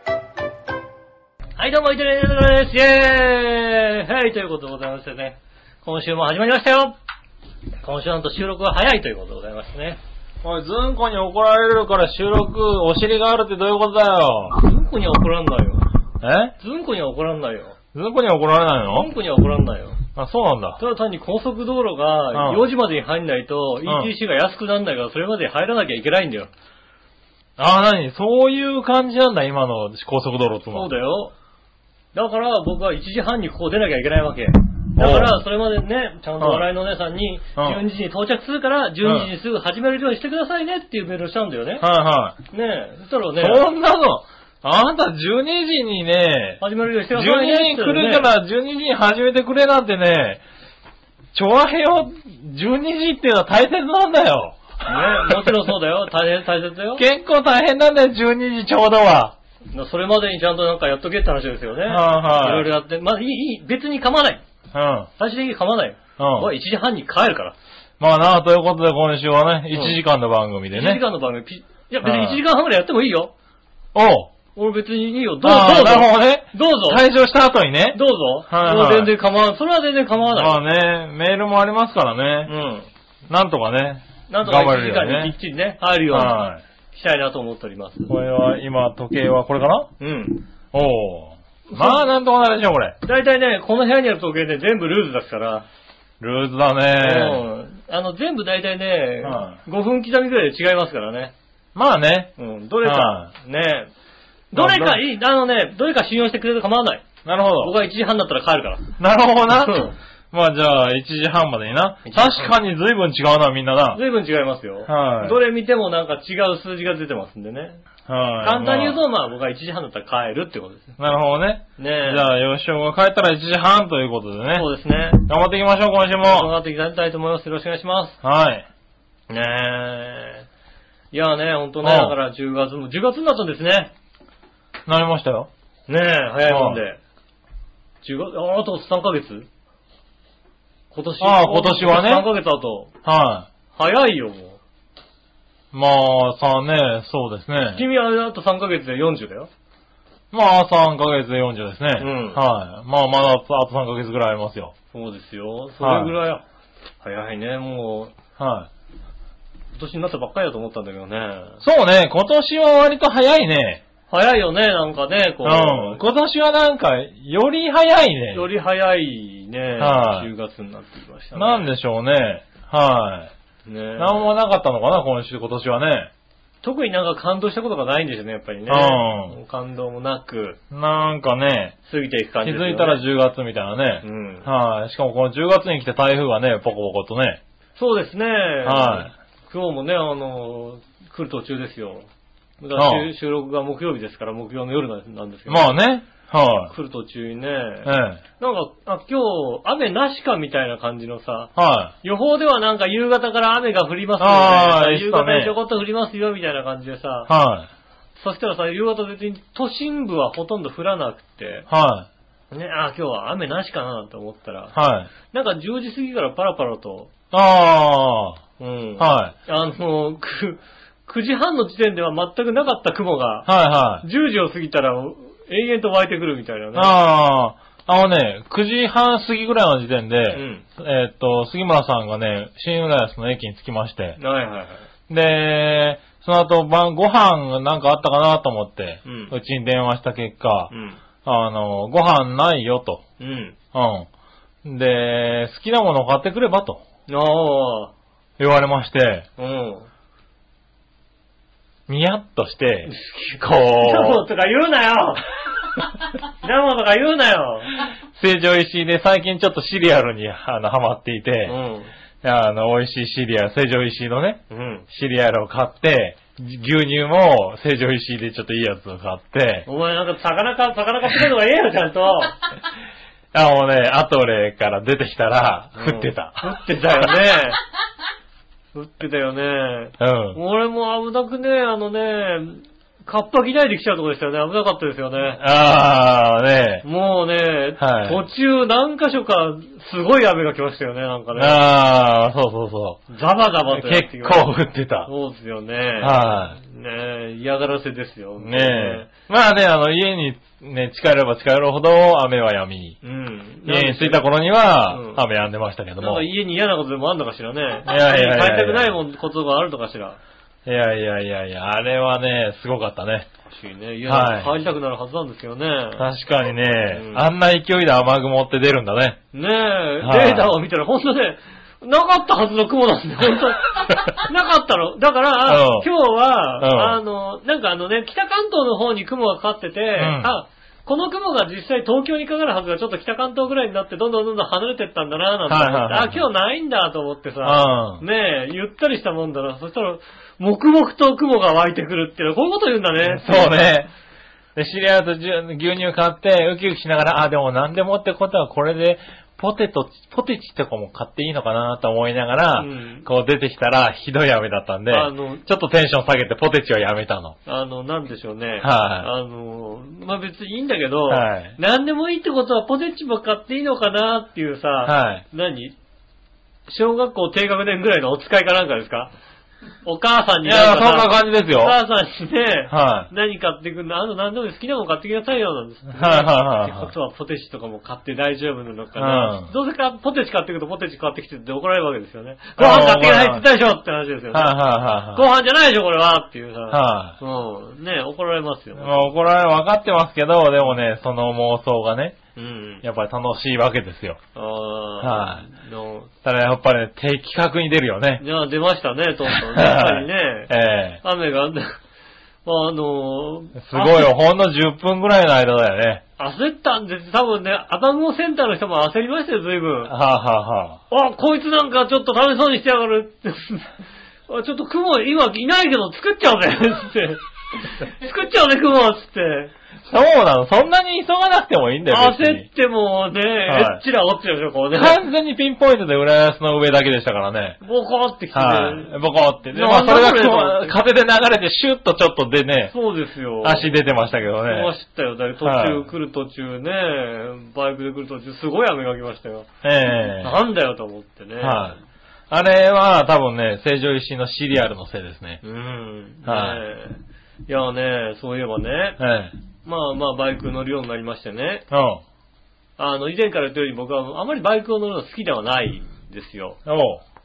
はい、どうも、イテレーです。イェーイはい、ということでございましてね、今週も始まりましたよ今週なんと収録が早いということでございましてね。おい、ズンコに怒られるから収録、お尻があるってどういうことだよ。ズンコには怒らんないよ。えズンコには怒らんないよ。ズンコには怒られないズンのコには怒らんないよ。あ、そうなんだ。ただ単に高速道路がうん4時までに入んないと、ん ETC が安くなんないから、それまでに入らなきゃいけないんだよ。あ、なにそういう感じなんだ、今の高速道路ってのそはうだよ。だから僕は1時半にここ出なきゃいけないわけ。だから、それまでね、ちゃんと笑いのお姉さんに、うん12時に到着するから、12時にすぐ始めるようにしてくださいねっていうメールをしたんだよね。はいねえ、そしたらはねい。、そんなの、あなた12時にね、始まるようにして12くだ時さいねに来るから12時に始めてくれなんてね、チョアヘヨ12時っていうのは大切なんだよ。ら。 ねもちろんそうだよ。大変、大切だよ。結構大変なんだよ、12時ちょうどは。それまでにちゃんとなんかやっとけって話ですよね。はいはいろいろやって。まあ、いい、いい、別に噛まない。うん。最終的に噛まない。うん僕は1時半に帰るから。まあなあ、ということで今週はね、うん1時間の番組で1ね。時間の番組、ピいや、別にはい1時間半ぐらいやってもいいよ。おう。俺別にいいよ。どうどうぞああなるほどね。どうぞ。退場した後にね。どうぞ。はいもはうい全然構わん。それは全然構わまない。あね、メールもありますからね。うん。なんとかね。なんとか頑張1時れる間よにねきっちりね、入るようはにしたいなと思っております。い。これは、今、時計はこれかなうん。おお。まあ、なんとかなるでしょう、これ。大体ね、この部屋にある時計ね、全部ルーズですから。ルーズだね。うん。あの、全部大体ね、は5分刻みぐらいで違いますからね。まあね。うん。どれかは、ねどれかいい、あのね、どれか信用してくれると構わない。なるほ僕ど。は1時半だったら帰るから。なるほどうんな。まあじゃあ、1時半までにな1時。半確かに随分違うな、みんなな。随分違いますよ。はいどれ見てもなんか違う数字が出てますんでね。はい。簡単に言うと、まあ僕は1時半だったら帰るってことですよ。まあ。なるほどね。ねじえ。ゃあ、吉尾が帰ったら1時半ということでね。そうですね。頑張っていきましょう、今週も。伺っていただきたいと思います。よろしくお願いしまはい。す。ねえ。いやね、ほんとね、うんだから10月も、10月になったんですね。なりましたよ。ねえ、早いもんで。10月、ああと3ヶ月今年。ああ今年はね3ヶ月後。は早いよ、もい。まあ、さね、そうでう。すね。君はあれだと3ヶ月で40だよ。まあ、3ヶ月で40ですね。うんはい。まあ、まだあと3ヶ月ぐらいありますよ。そうですよ。それぐらい、早いね、もう。は今年になったばっかりだと思ったんだけどね。い。そうね、今年は割と早いね。早いよね、なんかね、うこんう。。今年はなんか、より早いね。より早いね、はい10月になってきましたね。なんでしょうね。はい。ねなんもなかったのかな、今週、今年はね。特になんか感動したことがないんですよね、やっぱりね。うん感動もなく、なんかね、過ぎていく気感じですよづねいたら10月みたいなね。うんはい。しかもこの10月に来て台風がね、ポコポコとね。そうですね。は今日もね、あの、来る途中ですよ。だかうらん収収録が木曜日ですから、木曜の夜なんなんですけど。まあね。はい。来る途中にね、ええ。なんか、あ、今日、雨なしかみたいな感じのさ、はい。予報ではなんか夕方から雨が降りますよあーみたいな。夕言ってたね方にちょこっと降りますよみたいな感じでさ、はそしたらさ、夕方別に都心部はほとんど降らなくてい。、はね、あー今日は雨なしかなと思ったらい。、はい。なんか10時過ぎからパラパラと、あうん。あ。はい。あの、く、9時半の時点では全くなかった雲が、はいはい。 10時を過ぎたら永遠と湧いてくるみたいなね。ああ。あのね、9時半過ぎぐらいの時点で、うん。えーっと、杉村さんがね、新浦安の駅に着きまして、はいはいはい。で、その後晩ご飯がなんかあったかなと思ってう、んうちに電話した結果う、ん。あの、ご飯ないよと。うん。うん。で、好きなものを買ってくればとああ、言われまして、うん。ニヤッと して、こ果物う、とか言うなよ果物とか言うなよ成城石井で最近ちょっとシリアルにあのハマっていて、あの、美味しいシリアル、成城石井のね、うん。うん。シリアルを買って、牛乳も成城石井でちょっといいやつを買って、お前なんか魚か、魚かってるのがええよ、ちゃんと。あのね、アトレから出てきたら、うん降ってた。降ってたよね。降ってたよね。うん。俺も危なくね、あのね、カッパ着ないで来ちゃうとこでしたよね。危なかったですよね。あー、ねもうね、はい途中何箇所かすごい雨が来ましたよね、なんかね。あー、そうそうそザバザバう。とやってき結ました構降ってた。そうですよね。はねえ、嫌がらせですよ。い。ねえ。まあね、あの、家にね、近寄れば近寄るほど雨は止み。うん。家に着いた頃にうはん雨止んでましたけなどんも。かい家に嫌なことでもあんのかしらね。いやいやいやいや帰りたくないもんことがあるのかしら。やいやいやいや、あれはね、すごかったね。欲しいね。家はいに帰りたくなるはずなんですけどね。確かにねう、んあんな勢いで雨雲って出るんだね。ねえ、いレーダーを見たら本当ね、なかったはずの雲なんで、 本当なかったの。だからうん、今日は、うんあの、なんかあのね、北関東の方に雲がかかってて、んあ、この雲が実際東京にかかるはずがちょっと北関東ぐらいになってどんどんどんどん離れてったんだな、なんて思って、はいはいはいあ、今日ないんだと思ってさ、うねえ、ゆったりしたもんだな。そしたら、黙々と雲が湧いてくるっていうのは、こういうこと言うんだね。ん。そう。ね。で、知り合いとじゅ牛乳買って、ウキウキしながら、あ、でも何でもってことはこれで、ポテト、ポテチとかも買っていいのかなと思いながら、うんこう出てきたら、ひどい雨だったんで、あのちょっとテンション下げてポテチをやめたの。あの、なんでしょうね。いあの、まあ、別にいいんだけど、はい何でもいいってことはポテチも買っていいのかなっていうさ、はい何小学校低学年ぐらいのお使いかなんかですかお母さんいになや、んそんかさな感じですよ。おはい、母さんにね、はい何買ってくんのあの、何でも好きなもの買ってきなさいよ、なんですってね、はいはいっはていことはポテチとかも買って大丈夫なのかな、うんどうせかポテチ買ってくるとポテチ買ってきてって怒られるわけですよね。ごあー飯買ってきなさいって言ったでしょって話ですよね。はいごはいはい。飯じゃないでしょ、これはっていうさ。はうん。ね怒られますよ。まあ怒られ分かってますけど、でもね、その妄想がね、うん。やっぱり楽しいわけですよ。あはあー。の、ただやっぱり、ね、的確に出るよね。じゃあ出ましたね、とんとん。やっぱりね、 え雨が、まああのえすごいよ、ほんの10分ぐらいの間だよね。焦焦ったんです。多分ね、アタムセンターの人も焦りましたよ、随分。はあ、はあはあ、こいつなんかちょっと楽しそうにしてやがる。あちょっと雲、今いないけど作っちゃう ぜ、つって。作っちゃうね、雲、つって。あ、そうなの、そんなに急がなくてもいいんだよ、別焦にってもね、はいえっちらおっちらでしょ、こうね。完全にピンポイントで浦安の上だけでしたからね。ボコってきてね、はい、ボコって。でまなあ、んそだれがこれこと思ってう風で流れてシュッとちょっとでね、そうですよ。足出てましたけど来まね。したよ。だから途はい中来る途中ね、バイクで来る途中すごい雨が来ましたよ。ええなんだよと思ってね。はい。あれは多分ね、成城石井のシリアルのせいですね。うん。はいねえいやね、そういえばね、ええまあまあバイク乗るようになりましてね、うん。あの、以前から言ったように僕はあまりバイクを乗るの好きではないんですよ。お